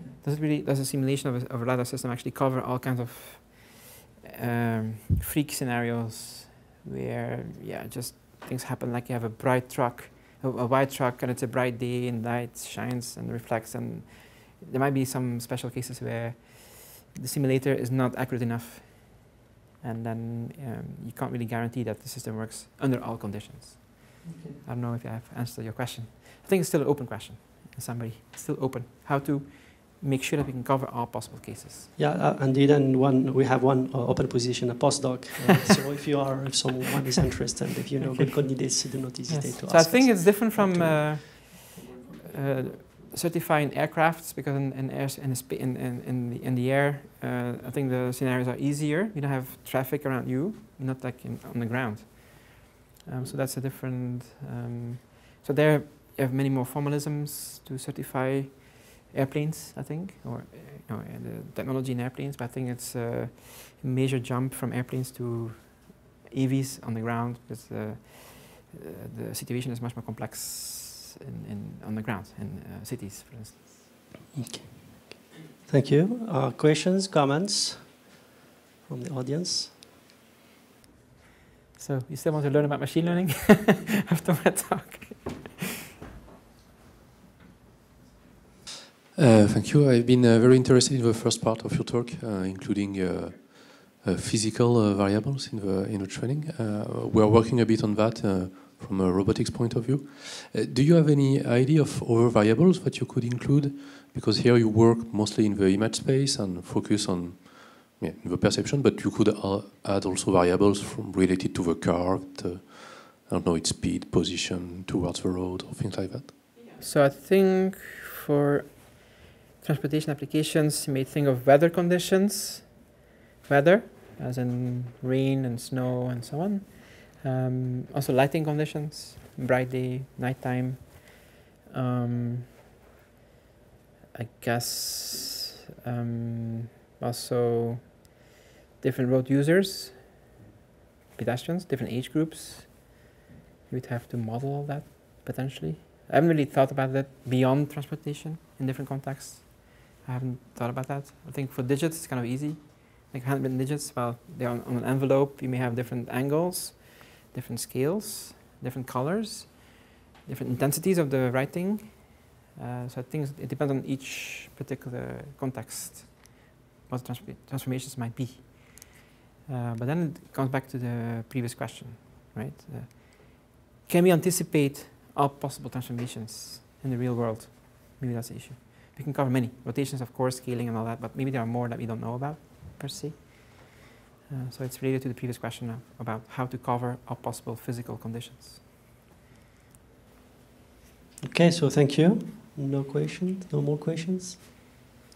Does it really, does a simulation of a, of a LiDAR system actually cover all kinds of um, freak scenarios where, yeah, just things happen like you have a bright truck, a, a white truck, and it's a bright day and light shines and reflects, and there might be some special cases where the simulator is not accurate enough, and then um, you can't really guarantee that the system works under all conditions. Okay. I don't know if I have answered your question. I think it's still an open question. Somebody still open. How to make sure that we can cover all possible cases. Yeah, uh, indeed, and one we have one uh, open position, a postdoc. Uh, so if you are, if someone is interested, if you know good candidates, do not hesitate yes. to so ask. So I think it's different from uh, uh, certifying aircrafts because in in, air, in, the, in, in, the, in the air, uh, I think the scenarios are easier. You don't have traffic around you, not like in, on the ground. Um, so that's a different. Um, so there you have many more formalisms to certify airplanes, I think, or you know, the technology in airplanes. But I think it's a major jump from airplanes to EVs on the ground because uh, the situation is much more complex in, in on the ground in uh, cities, for instance. Okay. Thank you. Uh, questions, comments from the audience? So you still want to learn about machine learning after my talk? Uh, thank you. I've been uh, very interested in the first part of your talk, uh, including uh, uh, physical variables in the in the training. we are working a bit on that from a robotics point of view. do you have any idea of other variables that you could include? Because here you work mostly in the image space and focus on yeah, the perception, but you could add also variables from related to the car, I don't know, its speed, position towards the road, or things like that. So I think for transportation applications, you may think of weather conditions, weather, as in rain and snow and so on. Um, also lighting conditions, bright day, nighttime. Um, I guess um, also different road users, pedestrians, different age groups. You would have to model all that potentially. I haven't really thought about that beyond transportation in different contexts. I haven't thought about that. I think for digits, it's kind of easy. Like handwritten digits, well, they're on, on, an envelope. You may have different angles, different scales, different colors, different intensities of the writing. Uh, so I think it depends on each particular context, what the transformations might be. Uh, but then it comes back to the previous question, right? Uh, can we anticipate all possible transformations in the real world? Maybe that's the issue. We can cover many rotations, of course, scaling and all that, but maybe there are more that we don't know about per se. Uh, so it's related to the previous question now about how to cover all possible physical conditions. Okay, so thank you. No questions? No more questions?